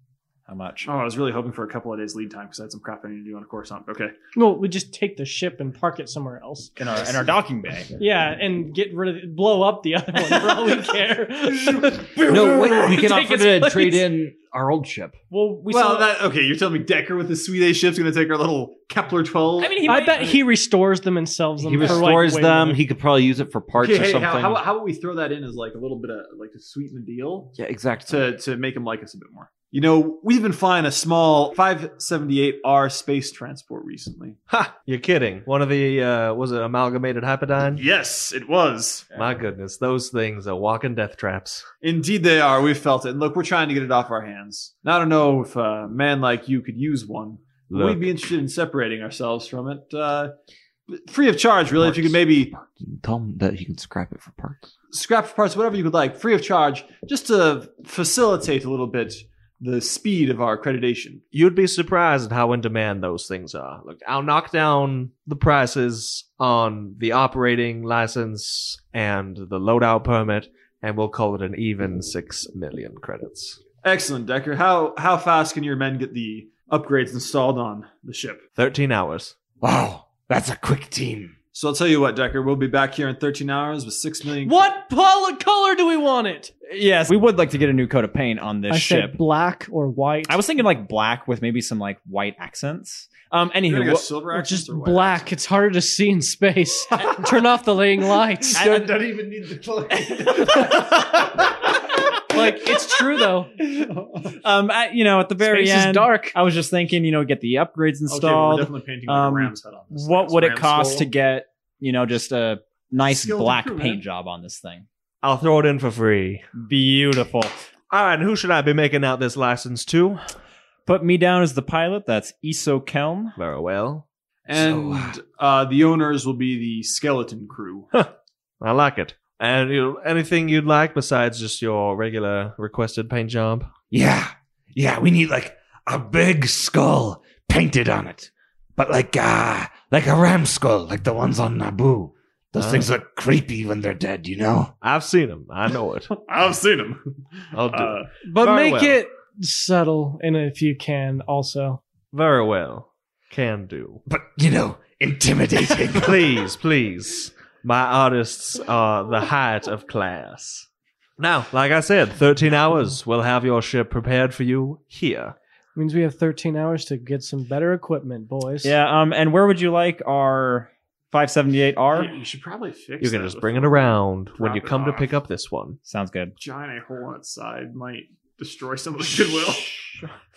How much? Oh, I was really hoping for a couple of days lead time because I had some crap I needed to do on a Coruscant. Okay. No, we just take the ship and park it somewhere else. In our in our docking bay. Yeah, and get rid of blow up the other one for all we care. No, wait, we can Take offer his to place. trade in our old ship. Well, we well, saw that, okay, you're telling me Decker with his sweet A ship's going to take our little Kepler 12? I mean, he I bet he restores them and sells them. He for, like, restores way them. more. He could probably use it for parts okay, or hey, something. how, how, how about we throw that in as like a little bit of like to sweeten the deal yeah, exactly. to, to make him like us a bit more? You know, we've been flying a small 578R space transport recently. Ha! You're kidding. One of the uh, was it amalgamated hypodine? Yes, it was. My goodness, those things are walking death traps. Indeed, they are. We've felt it. And look, we're trying to get it off our hands. Now, I don't know if a man like you could use one. but Look. We'd be interested in separating ourselves from it. Uh, free of charge, really. If you could maybe Tell him that he can scrap it for parts. scrap parts, whatever you would like, free of charge, just to facilitate a little bit the speed of our accreditation. You'd be surprised at how in demand those things are. Look, I'll knock down the prices on the operating license and the loadout permit and we'll call it an even six million credits. Excellent, Decker. How how fast can your men get the upgrades installed on the ship? Thirteen hours. Wow, that's a quick team. So I'll tell you what, Decker. We'll be back here in 13 hours with six million. What pol- color do we want it? Yes, we would like to get a new coat of paint on this I ship. said black or white. I was thinking like black with maybe some like white accents. Um, You anywho, gonna go wha- silver Or accents just or white black. It's harder to see in space. Turn off the laying lights. I- don't even need the plug. like it's true though. um, I- you know, at the very Space end, is dark. I was just thinking, you know, get the upgrades accents? Okay, well, installed. we're definitely painting with Um, ram's head on this. what It's would it ram's cost to skull. get, you know, just a nice Skilled black crew, man. paint job on this thing? I'll throw it in for free. Beautiful. All right, and who should I be making out this license to? Put me down as the pilot. That's Iso Kelm. Very well. And So, uh, the owners will be the skeleton crew. I like it. And you know, anything you'd like besides just your regular requested paint job? Yeah, yeah, we need like a big skull painted on it, but like uh like a ram skull, like the ones on Naboo. Those Ah. things look creepy when they're dead, you know. I've seen them. I know it. I've seen them. I'll do it. Uh, But Very make well. it subtle, and if you can, also. Very well. Can do. But you know, intimidating. Please, please. My artists are the height of class. Now, like I said, 13 hours. We'll have your ship prepared for you here. Means we have 13 hours to get some better equipment, boys. Yeah. Um, and where would you like our 578R? you should probably fix. You can that just before bring it around when Drop you it come to off. pick up this one. Sounds good. Giant a hole outside might destroy some of the goodwill.